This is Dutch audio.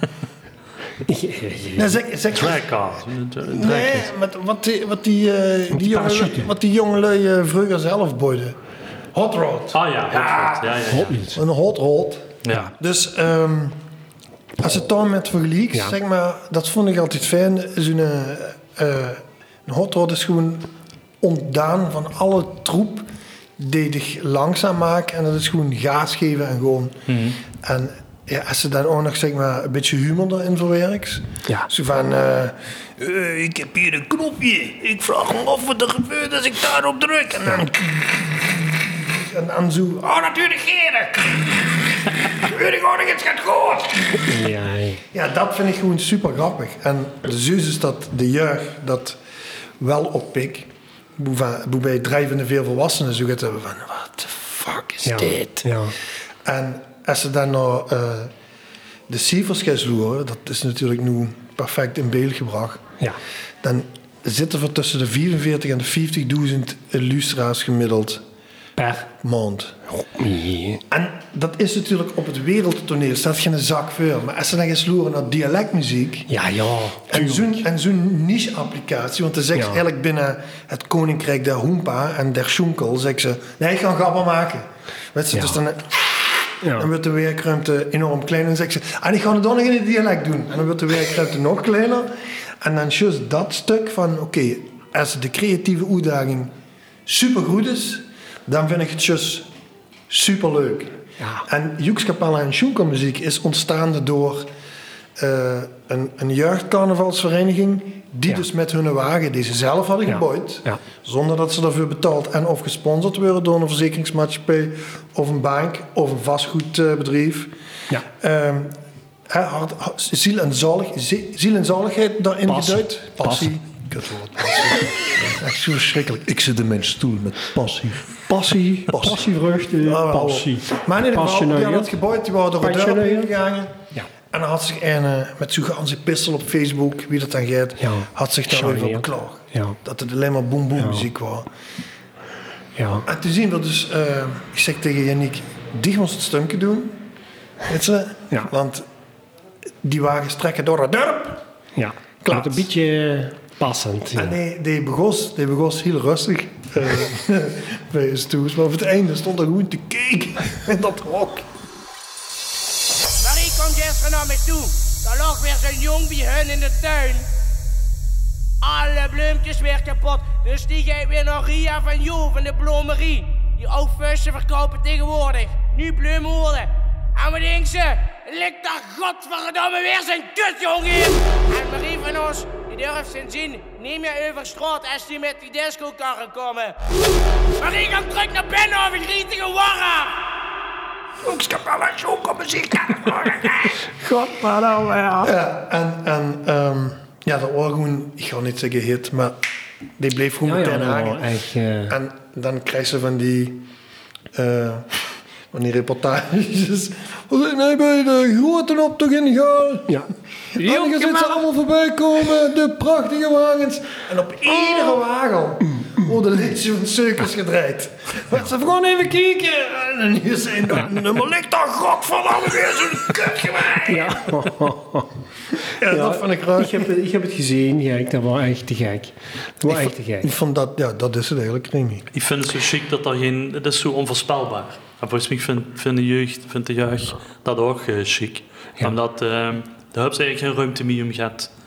nee, zeg, zeg- trackcar. Zo'n, eh, nee, met, wat die, wat die, eh, die, die jongelui, parachute. wat die jongelui eh, vroeger zelf boyden. Hot rod. Ah ja, ja. ja, ja, ja. Hopkins. Een hot rod. ja. Dus ehm, als het dan met vergelijkt, Ja. zeg maar, dat vond ik altijd fijn. Zo'n eh, eh, een hot rod is gewoon ontdaan van alle troep die dich langzaam maakt. En dat is gewoon gaas geven en gewoon. Mhm. En ja, als ze dan ook nog zeg maar, een beetje humor erin verwerkt. Ja. Zo van, eh, eh, ik heb hier een knopje. Ik vraag me af wat er gebeurt als ik daarop druk. En dan... En dan zo... Oh, natuurlijk geren. Weet ik ook nog, het gaat goed. Ja, ja. Ja, dat vind ik gewoon super grappig. En de zus is dat de jeugd dat wel oppikt. Boeva- Waarbij drijvende veel volwassenen zo gaat hebben van... What the fuck is Ja. dit? Ja. En als ze dan nou eh, de cijfers gaan zoeken, dat is natuurlijk nu perfect in beeld gebracht. Ja. Dan zitten we tussen de 44 en de 50.000 lustra's gemiddeld Per. maand. Ja. En dat is natuurlijk op het wereldtoneel, staat geen zak voor. Maar als ze dan gaan sloeren naar dialectmuziek. Ja, ja. En zo'n, en zo'n niche-applicatie, want dan zegt ze Ja. eigenlijk binnen het Koninkrijk der Hoempa en der Schunkel, zegt ze, nee, ik ga grappen maken. Weet ze, Ja. dus dan, dan Ja. wordt de werkruimte enorm klein. En dan zegt ze, "Ah, en ik ga het dan nog in het dialect doen. En dan wordt de werkruimte nog kleiner. En dan just dat stuk van, oké, als de creatieve uitdaging supergoed is, dan vind ik het just superleuk. Ja. En Joekskapelle en Sjoenkel muziek is ontstaan door eh, een, een jeugdcarnavalsvereniging die Ja. dus met hun wagen die ze zelf hadden Ja. gebouwd, Ja. zonder dat ze daarvoor betaald en of gesponsord werden door een verzekeringsmaatschappij of een bank of een vastgoedbedrijf. Ja. Ehm, hè, hard- ha- ziel, en zalig, zie- ziel en zaligheid daarin Passie. geduid. Passie. Kutwoord, passie. Echt zo verschrikkelijk. Ik zit in mijn stoel met passie. Passie. Passie. Passievruchten. Ja, wel. Passie. Maar in ieder geval, die Passioneel. hadden het gebouwd, die waren door het dorp Passioneel. heen gegaan. Ja. En dan had zich een, eh, met zo'n ganse pistol op Facebook, wie dat dan gaat, Ja. had zich daar even op Charmeerd. beklaagd. Ja. Dat het alleen maar boom boom Ja. muziek was. Ja. En toen zien we dus, eh, ik zeg tegen Yannick, die ons het stumke doen. Weet ze? Ja. Want die wagens trekken door het dorp. Ja. Klaar. Klopt. Een beetje passend. Ja. En die, die, begos, die begos heel rustig eh, bij ons toes. Maar op het einde stond er gewoon te kijken in dat hok. Marie komt gisteren naar me toe. Er lag weer zo'n jong bij hun in de tuin. Alle bloempjes weer kapot. Dus die geeft weer naar Ria van Jo van de bloemerie. Die ook vuisten verkopen tegenwoordig. Nu bloemoren. En wat denkt ze? Ligt daar godverdomme weer zijn kutjong in. En Marie van ons, die durft zijn zin niet meer over straat als die met die discokarren komen. Marie komt terug naar binnen of ik riet tegen warra. Ja, en, en ehm, ja, dat was gewoon, ik ga niet zeggen hit, maar die bleef gewoon Ja, ja, meteen dat hangen. was echt, eh, En dan krijg ze van die, eh, van die reportages. Als ik nee, bij de grote optocht in ga. Ja. En dan zitten ze allemaal voorbij komen, de prachtige wagens. En op iedere wagen wordt een liedje van suikers gedraaid. Maar ze gewoon even kijken. En hier zijn dat nummer ligt daar, godverdomme, weer zo'n kut Ja. Ja, dat vond ik raar. eh, Ik heb, het- ik heb het gezien, gek. Dat was echt te gek. Dat was echt te gek. Ik vond dat, ja, dat is het eigenlijk, Remy. Ik vind het zo chic dat er geen... Dat is zo onvoorspelbaar. En volgens mij vindt vind de, jeugd- vindt de jeugd dat ook eh, chic. Omdat eh, de hubs eigenlijk geen ruimte meer om gaat